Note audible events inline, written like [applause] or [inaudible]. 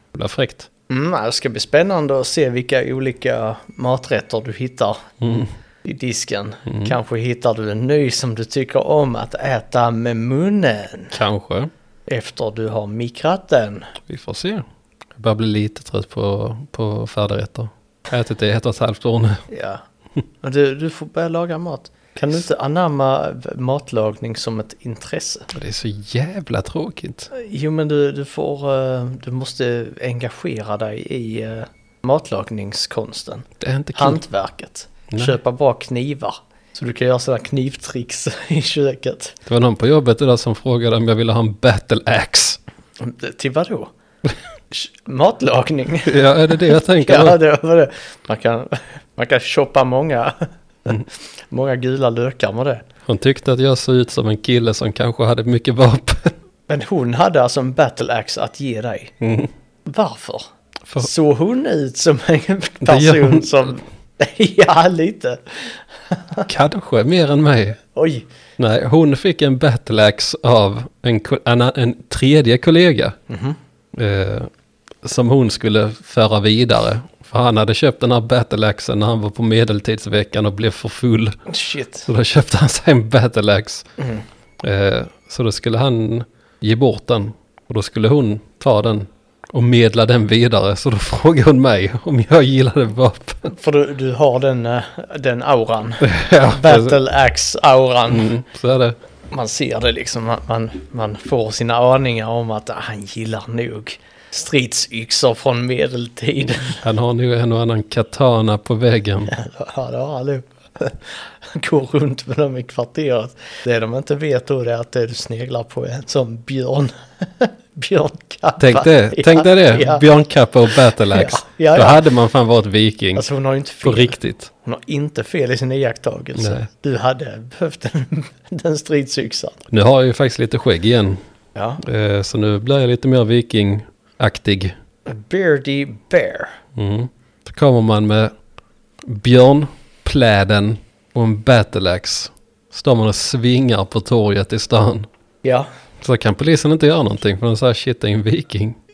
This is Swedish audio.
Det blir fräckt. Mm, det ska bli spännande att se vilka olika maträtter du hittar Mm. i disken. Kanske hittar du en ny som du tycker om att äta med munnen Kanske. efter du har mikrat den. Vi får se. Jag börjar bli lite trött på, på färdigrätter. Jag har ätit det i ett och ett halvt år nu. Ja. Men Du, du får börja laga mat. Kan du inte anamma matlagning som ett intresse? Det är så jävla tråkigt. Jo men du, du får, eh, du måste engagera dig i eh, matlagningskonsten, Det är inte kul. hantverket, Nej. köpa bra knivar. Så du kan göra sådana knivtricks i köket. Det var någon på jobbet idag som frågade om jag ville ha en battle axe. Till vadå? K- [laughs] Matlagning? Ja, är det det jag [laughs] tänker? Ja, ja, det var det. Man kan, man kan shoppa många, Mm. många gula lökar med det. Hon tyckte att jag såg ut som en kille som kanske hade mycket vapen. [laughs] Men hon hade alltså en battle axe att ge dig. Varför? Mm. För- Såg hon ut som en [laughs] gör hon. person som... [laughs] ja, lite. Kanske mer än mig. Oj. Nej, hon fick en battle axe av en, ko- en, en tredje kollega. Eh, som hon skulle föra vidare. För han hade köpt den här battle axen när han var på medeltidsveckan och blev för full. Shit. Så då köpte han sig en battle axe. Eh, så då skulle han ge bort den. Och då skulle hon ta den och medla den vidare. Så då [laughs] frågade hon mig om jag gillade vapen. För du, du har den, eh, [laughs] den auran. Ja, [laughs] Battle Axe-auran. Mm, så är det. Man ser det liksom. man- Man, man får sina aningar om att ah, han gillar nog stridsyxor från medeltiden. Han har nu en och annan katana på väggen. ja, det har han nog. [laughs] Går runt med dem i kvarteret. Det de inte vet då det är att det du sneglar på är en sån björn. [laughs] Björnkappa. Tänk det, Ja, tänk dig det. ja. Björnkappa och battle axe. Ja, ja, Då ja. hade man fan varit viking. Alltså hon har ju inte på fel. riktigt. Hon har inte fel i sin iakttagelse. Nej. Du hade behövt [laughs] den, den stridsyxan. Nu har jag ju faktiskt lite skägg igen. Ja. Eh, Så nu blir jag lite mer vikingaktig. Beardy Bear. Mm. Då kommer man med björnpläden och en battle axe. Står man och svingar på torget i stan. Ja, Så kan polisen inte göra någonting för de säger shit det är en viking.